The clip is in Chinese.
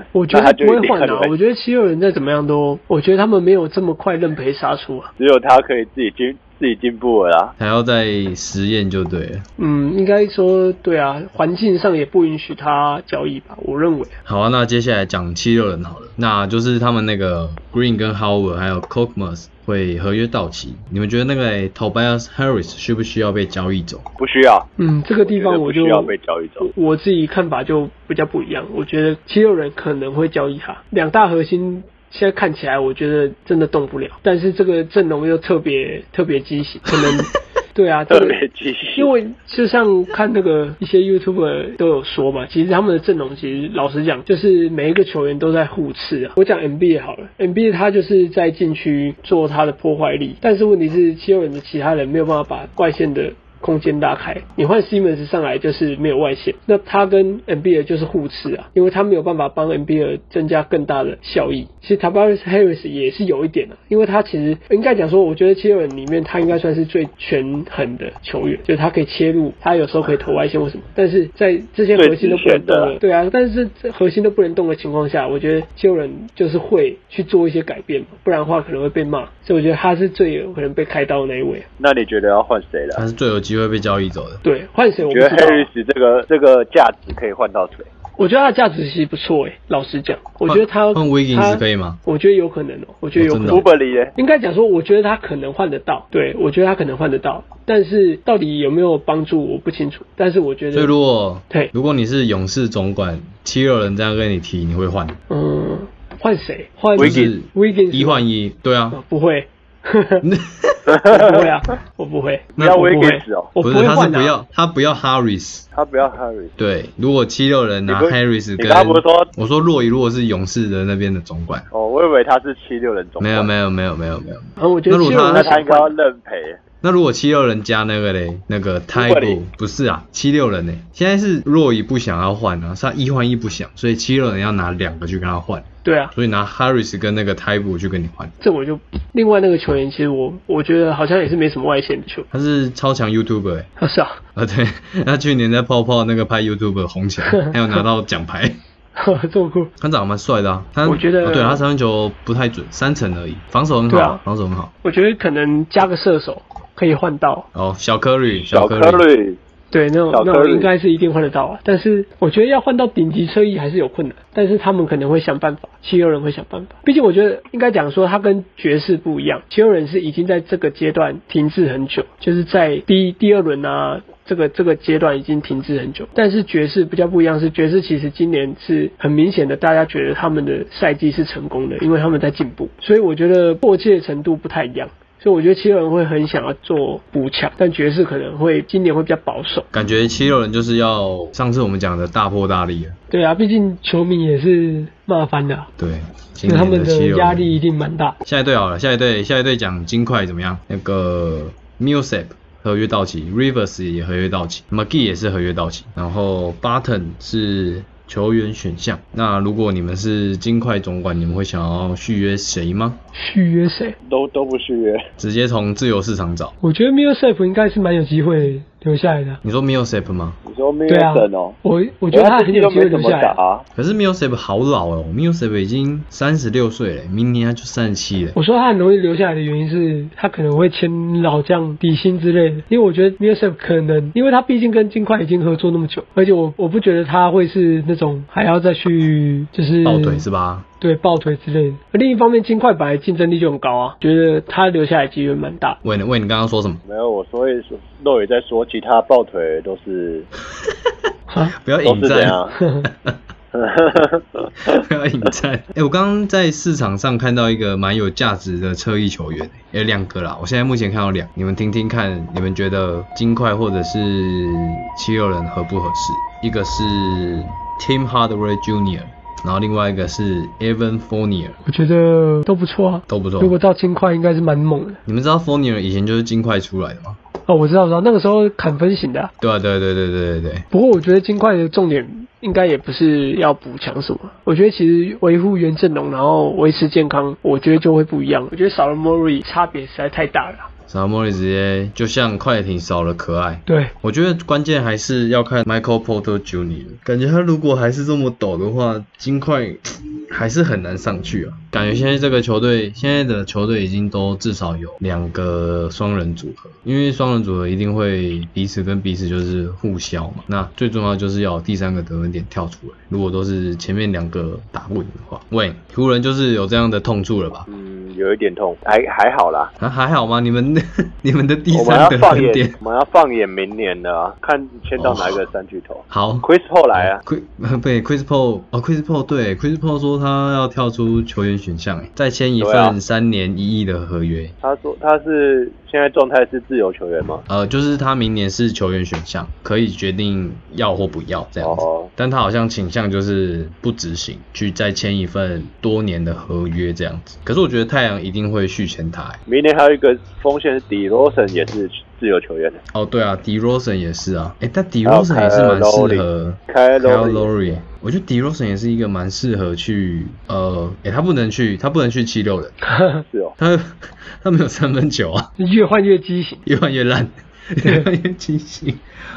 我觉得那他就不会换一定啊很。累我觉得七六人再怎么样都，我觉得他们没有这么快认赔杀出啊。只有他可以自己进自己进步了啦。还要再实验就对了。嗯，应该说对啊，环境上也不允许他交易吧，我认为。好啊，那接下来讲七六人好了，那就是他们那个 Green 跟 Howard 还有 c o k m a s 会合约到期，你们觉得那个 Tobias Harris 需不需要被交易走？不需要，嗯，这个地方我我觉得就不需要被交易走我我自己看法就比较不一样，我觉得七六人可能会交易他，两大核心现在看起来我觉得真的动不了，但是这个阵容又特别特别畸形，可 能对啊，这特个别积极因。为就像看那个一些 YouTube 都有说嘛，其实他们的阵容其实老实讲，就是每一个球员都在互斥啊。我讲 NBA 好了，NBA 他就是在禁区做他的破坏力，但是问题是七六人的其他人没有办法把外线的。空间拉开，你换 Simmons 上来就是没有外线，那他跟 NBA 就是互斥啊，因为他没有办法帮 NBA 增加更大的效益。其实 t a b a r i s Harris 也是有一点啊，因为他其实应该讲说，我觉得七六人里面他应该算是最权衡的球员，就是他可以切入，他有时候可以投外线或什么，但是在这些核心都不能动最值钱的的，对啊，但是这核心都不能动的情况下，我觉得七六人就是会去做一些改变嘛，不然的话可能会被骂，所以我觉得他是最有可能被开刀的那一位啊。那你觉得要换谁了？他是最有机会被交易走的。对，换谁我你不觉知道得啊、 Harris 这个这个价值可以换到谁？我觉得他的价值其实不错诶，老实讲，我觉得他换换 Wiggins 可以，以吗？我觉得有可能哦、我觉得有可哦真能。的哦 u b e r 呢？应该讲说，我觉得他可能换得到，对我觉得他可能换得到，但是到底有没有帮助我不清楚。但是我觉所以得，如果对，如果你是勇士总管，七六人这样跟你提，你会换？嗯，换谁？换就 Wiggins 是 Wiggins 一换一，对啊，哦不会，我 不会啊，我不会，不要我不会 Wiggins 哦，我不不是，会他是换不的啊。要，他不要 Harris。 他不要 Harris。对，如果七六人拿你不 Harris 你跟，刚刚不是说我说若雨如果是勇士的那边的总管，哦，我以为他是七六人总管没有没有没有没有没有。然后我觉得那如七果六人他会那他想应该要换，认赔。那如果七六人加那个嘞，那个 t y 如 b 果 e 你不是啊，七六人呢、现在是若雨不想要换啊，是他一换一不想，所以七六人要拿两个去跟他换，对啊，所以拿 Harris 跟那个 t y b e 去跟你换。这我就另外那个球员，其实我我觉得好像也是没什么外线的球员，他是超强 YouTuber 哎、 啊是啊， 啊对，他去年在泡泡那个拍 YouTuber 红起来，还有拿到奖牌。这么酷，他长得蛮帅的啊。他我觉得哦对他三分球不太准，三成而已，防守很好，对啊防守很好。我觉得可能加个射手可以换到，哦，小科瑞，小科科瑞对，那种小那颗种粒应该是一定换得到啊。但是我觉得要换到顶级车衣还是有困难，但是他们可能会想办法，七六人会想办法。毕竟我觉得应该讲说，他跟爵士不一样，七六人是已经在这个阶段停滞很久，就是在第一第二轮啊。这个这个阶段已经停滞很久，但是爵士比较不一样，是爵士其实今年是很明显的，大家觉得他们的赛季是成功的，因为他们在进步，所以我觉得过界程度不太一样，所以我觉得七六人会很想要做补强，但爵士可能会今年会比较保守。感觉七六人就是要上次我们讲的大破大立了。对啊，毕竟球迷也是骂翻的啊、对，今所以他年们七的六压人力一定蛮大。下一队好了，下一队下一队讲金块怎么样？那个 Musep 合约到期，Rivers 也合约到期，McGee 也是合约到期，然后 Button 是球员选项。那如果你们是金块总管，你们会想要续约谁吗？续约谁？都都不续约，直接从自由市场找。我觉得 m i l s a p 应该是蛮有机会留下来的啊。你说 Musep 吗？你说 m i 对 l 啊 s o n 哦，，我啊我觉得他自很己有都机会没怎留么下来打啊。啊，可是 Musep 好老哦，Musep 已经三十六岁了，明年他就三十七了。我说他很容易留下来的原因是，他可能会签老将底薪之类的。因为我觉得 m i l s a p 可能，因为他毕竟跟金块已经合作那么久，而且我我不觉得他会是那种还要再去就是抱腿是吧？对抱腿之类的。另一方面，金块本来竞争力就很高啊，觉得他留下来机会蛮大。喂喂，你刚刚说什么？没有我所以说肉也在说，其他抱腿都是啊，不要都引哦是怎战。样？ 不要引战。 哎、我刚刚在市场上看到一个蛮有价值的侧翼球员，有两个啦。我现在目前看到两，你们听听看，你们觉得金块或者是七六人合不合适？一个是 Tim Hardaway Jr.，然后另外一个是 Evan Fournier，我觉得都不错啊。都不错如。果到金块，应该是蛮猛的。你们知道 Fournier 以前就是金块出来的吗？哦，我知道，我知道，那个时候砍分型的啊、对啊，对对对对对对。不过我觉得金块的重点应该也不是要补强什么，我觉得其实维护原阵容，然后维持健康，我觉得就会不一样。我觉得少了 Murray 差别实在太大了啊。然后莫里直接就像快艇少了可爱，对，我觉得关键还是要看 Michael Porter Jr.，感觉他如果还是这么抖的话，金块还是很难上去啊。感觉现在这个球队，现在的球队已经都至少有两个双人组合，因为双人组合一定会彼此跟彼此就是互消嘛。那最重要就是要有第三个得分点跳出来。如果都是前面两个打不赢的话，喂，湖人就是有这样的痛处了吧？嗯，有一点痛，还还好啦。啊，还好吗？你们 你们的第我们三要得放分眼点，我们要放眼明年的啊，看签到哪一个三巨头。好。 Chris 后来啊， Chris 呃对 Chris Paul 哦，Chris Paul 对 Chris Paul 说他要跳出球员选项，哎再签一对啊份三年一亿的合约。他说他是现在状态是自由球员吗？呃，就是他明年是球员选项，可以决定要或不要这样子。哦但他好像倾向就是不执行，去再签一份多年的合约这样子。可是我觉得太阳一定会续签他。哎明年还有一个锋线是 d e r o s o n 也是自由球员的哦，对啊，D Rosen 也是啊，哎，但 D 还有 Rosen 也是蛮 Kyle 适合 Lowry Kyle l o r y 我觉得 D Rosen 也是一个蛮适合去呃，哎，他不能去，他不能去七六人。是哦，他他没有三分球啊， 越换越畸形。越换越烂，越换越清晰。